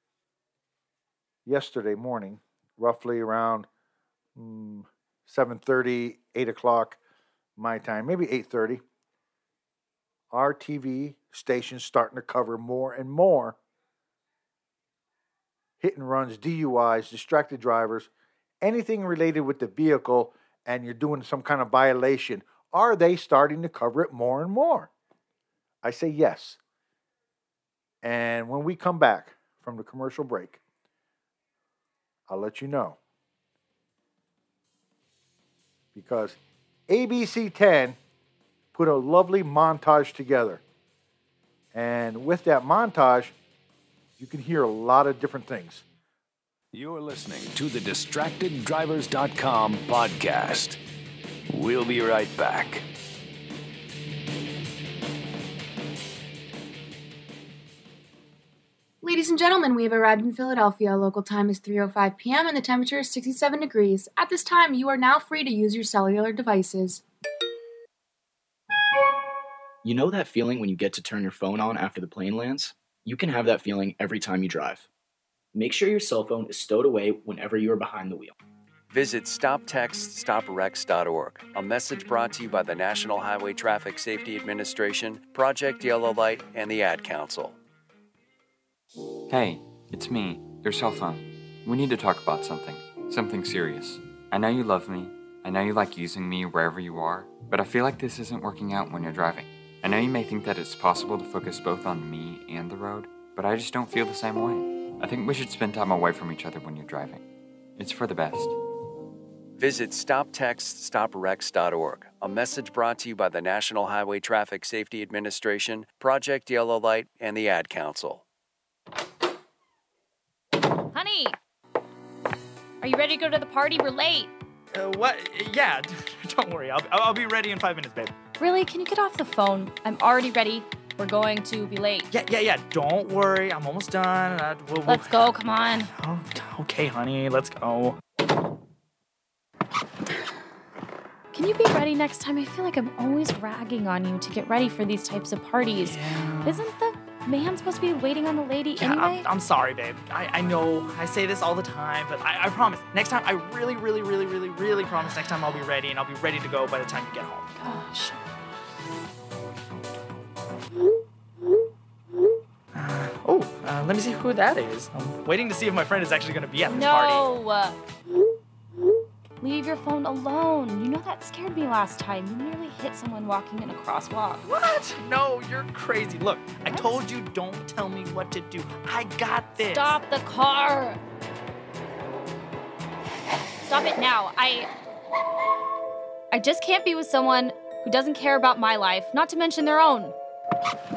yesterday morning, roughly around mm, 7.30, 8 o'clock my time, maybe 8.30, our TV station's starting to cover more and more hit and runs, DUIs, distracted drivers, anything related with the vehicle, and you're doing some kind of violation, are they starting to cover it more and more? I say yes. And when we come back from the commercial break, I'll let you know. Because ABC 10 put a lovely montage together. And with that montage, you can hear a lot of different things. You're listening to the DistractedDrivers.com podcast. We'll be right back. Ladies and gentlemen, we have arrived in Philadelphia. Local time is 3:05 p.m. and the temperature is 67 degrees. At this time, you are now free to use your cellular devices. You know that feeling when you get to turn your phone on after the plane lands? You can have that feeling every time you drive. Make sure your cell phone is stowed away whenever you are behind the wheel. Visit StopTextStopWrecks.org, a message brought to you by the National Highway Traffic Safety Administration, Project Yellow Light, and the Ad Council. Hey, it's me, your cell phone. We need to talk about something, something serious. I know you love me, I know you like using me wherever you are, but I feel like this isn't working out when you're driving. I know you may think that it's possible to focus both on me and the road, but I just don't feel the same way. I think we should spend time away from each other when you're driving. It's for the best. Visit StopTextStopWrecks.org, a message brought to you by the National Highway Traffic Safety Administration, Project Yellow Light, and the Ad Council. Honey, are you ready to go to the party? We're late. Uh, what? Yeah, don't worry. I'll, I'll be ready in five minutes, babe. Really? Can you get off the phone? I'm already ready. We're going to be late. Yeah, yeah, yeah. Don't worry. I'm almost done. Uh, we'll, we'll... Let's go. Come on. Oh, okay, honey. Let's go. Can you be ready next time? I feel like I'm always ragging on you to get ready for these types of parties. Yeah. Isn't the man supposed to be waiting on the lady Yeah, anyway? I'm, I'm sorry, babe. I, I know I say this all the time, but I, I promise. Next time, I really, really, really, really, really promise next time I'll be ready and I'll be ready to go by the time you get home. Gosh. Oh, uh, let me see who that is. I'm waiting to see if my friend is actually going to be at this party. No. Leave your phone alone. You know that scared me last time. You nearly hit someone walking in a crosswalk. What? No, you're crazy. Look, I told you don't tell me what to do. I got this. Stop the car. Stop it now. I I just can't be with someone who doesn't care about my life, not to mention their own.